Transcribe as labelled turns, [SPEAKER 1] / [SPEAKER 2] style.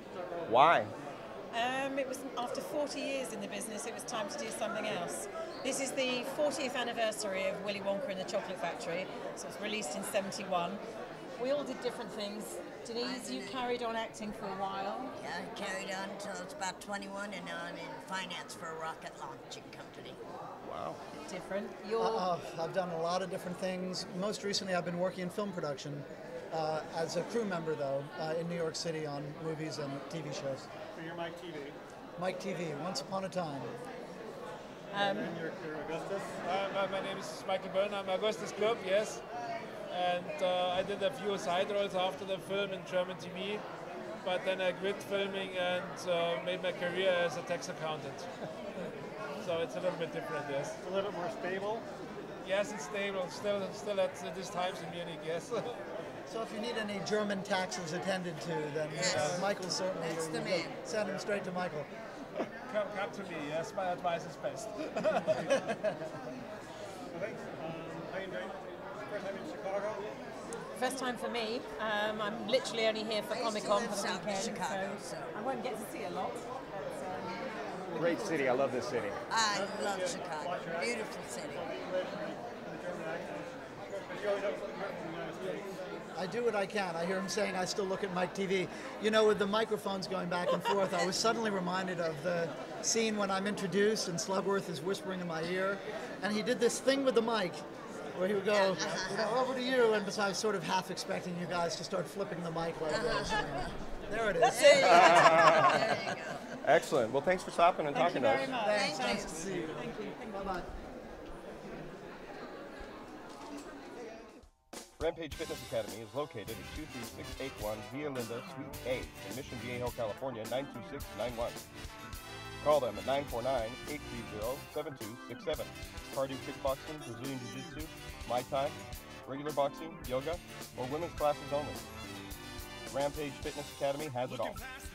[SPEAKER 1] Why?
[SPEAKER 2] Um, it was after 40 years in the business, it was time to do something else. This is the 40th anniversary of Willy Wonka and the Chocolate Factory, so it was released in 71. We all did different things. Denise, you carried on acting for a while.
[SPEAKER 3] Yeah, I carried on until I was about 21, and now I'm in finance for a rocket launching company.
[SPEAKER 1] Wow.
[SPEAKER 2] Different. You're
[SPEAKER 4] Uh, I've done a lot of different things. Most recently, I've been working in film production uh, as a crew member, though, uh, in New York City on movies and TV shows.
[SPEAKER 5] So you're Mike Teevee.
[SPEAKER 4] Mike Teevee, Once Upon a Time.
[SPEAKER 5] and you're, you're Augustus.
[SPEAKER 6] Uh, my name is Michael Byrne. I'm Augustus Gloop, yes. And uh, I did a few side roles after the film in German TV, but then I quit filming and uh, made my career as a tax accountant. so it's a little bit different, yes.
[SPEAKER 5] It's a little bit more stable.
[SPEAKER 6] Yes, it's stable. Still, still at this times in Munich, yes.
[SPEAKER 4] So if you need any German taxes attended to, then uh,
[SPEAKER 3] Yes.
[SPEAKER 4] Michael certainly
[SPEAKER 3] That's the
[SPEAKER 4] you
[SPEAKER 3] man.
[SPEAKER 4] send him straight to Michael.
[SPEAKER 6] come, come to me. Yes, my advice is best.
[SPEAKER 5] Thanks. Um, how you doing? First time in Chicago.
[SPEAKER 2] First time for me. Um, I'm literally only here for Comic Con for the
[SPEAKER 3] south of
[SPEAKER 2] weekend,
[SPEAKER 3] Chicago,
[SPEAKER 2] so
[SPEAKER 3] so-
[SPEAKER 2] I won't get to see a lot. But, um,
[SPEAKER 1] Great city. I love this city.
[SPEAKER 3] I love Chicago. Beautiful city.
[SPEAKER 5] The German accent. But you always have something different from the United States.
[SPEAKER 4] I do what I can. I hear him saying I still look at Mike Teevee. You know, with the microphones going back and forth, I was suddenly reminded of the scene when I'm introduced and Slugworth is whispering in my ear, and he did this thing with the mic where he would go, you know, over to you, and so I was sort of half expecting you guys to start flipping the mic like this. and there it is.
[SPEAKER 3] There you go. There you go.
[SPEAKER 1] Excellent. Well, thanks for stopping and
[SPEAKER 2] thank you
[SPEAKER 1] talking to us.
[SPEAKER 2] much.
[SPEAKER 4] Thanks.
[SPEAKER 3] Thank
[SPEAKER 4] Nice
[SPEAKER 3] you.
[SPEAKER 4] to see you.
[SPEAKER 2] Thank you. Thank you.
[SPEAKER 4] Bye bye.
[SPEAKER 1] Rampage Fitness Academy is located at 23681 Via Linda, Suite A, in Mission Viejo, California, 92691. Call them at 949-830-7267. Cardio kickboxing, Brazilian Jiu-Jitsu, Muay Thai, regular boxing, yoga, or women's classes only. Rampage Fitness Academy has it all.